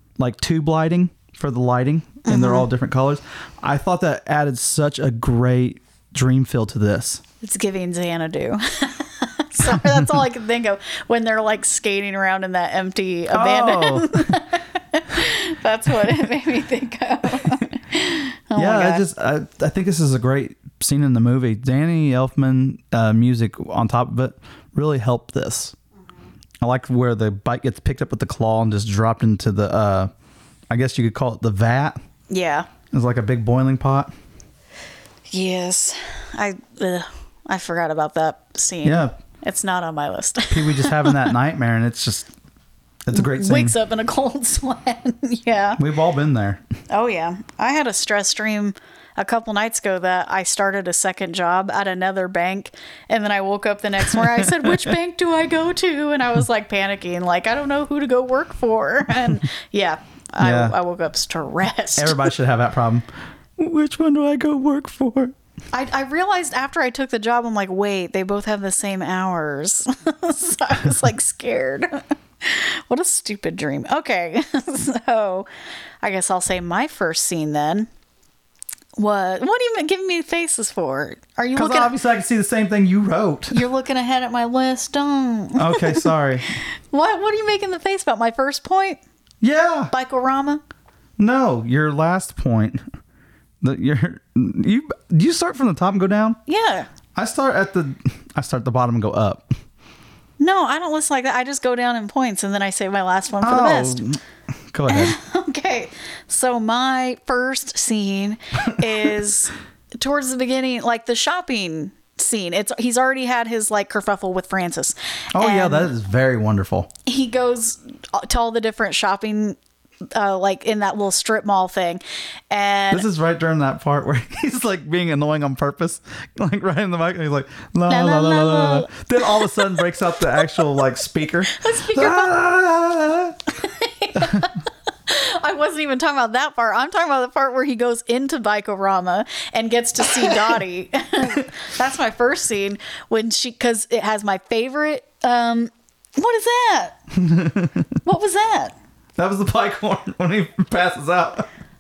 like tube lighting for the lighting, and Mm-hmm. they're all different colors. I thought that added such a great dream feel to this. It's giving Xanadu. Sorry, that's all I can think of when they're like skating around in that empty abandoned. Oh. That's what it made me think of. oh yeah, I God. just I, I think this is a great scene in the movie. Danny Elfman uh, music on top of it really helped this. I like where the bike gets picked up with the claw and just dropped into the uh, I guess you could call it the vat. yeah. It's like a big boiling pot. Yes. I ugh, I forgot about that scene. Yeah. It's not on my list. Pee Wee just having that nightmare and it's just it's a great scene. Wakes up in a cold sweat. yeah. We've all been there. Oh yeah. I had a stress dream a couple nights ago that I started a second job at another bank and then I woke up the next morning I said, "Which bank do I go to?" and I was like panicking like I don't know who to go work for. And yeah, Yeah. I, I woke up stressed. Everybody should have that problem. Which one do I go work for? I, I realized after I took the job, I'm like, wait, they both have the same hours. so I was like scared. what a stupid dream. Okay. so I guess I'll say my first scene then. What what are you giving me faces for? Are you Because looking obviously I can see the same thing you wrote. you're looking ahead at my list? Don't Okay, sorry. what what are you making the face about? My first point? Yeah. Bikorama? No, your last point. The, your you do you start from the top and go down? Yeah. I start at the I start at the bottom and go up. No, I don't list like that. I just go down in points and then I save my last one for Oh, the best. Go ahead. Okay. So my first scene is towards the beginning, like the shopping scene. It's he's already had his like kerfuffle with Francis. Oh yeah, And that is very wonderful. he goes to all the different shopping uh, like in that little strip mall thing. And This is right during that part where he's like being annoying on purpose, like right in the mic, and he's like la la la la. la, la. Then all of a sudden breaks out the actual like speaker. Ah! I wasn't even talking about that part. I'm talking about the part where he goes into Bikorama and gets to see Dottie. That's my first scene when she, because it has my favorite. Um, what is that? what was that? That was the pike horn when he passes out.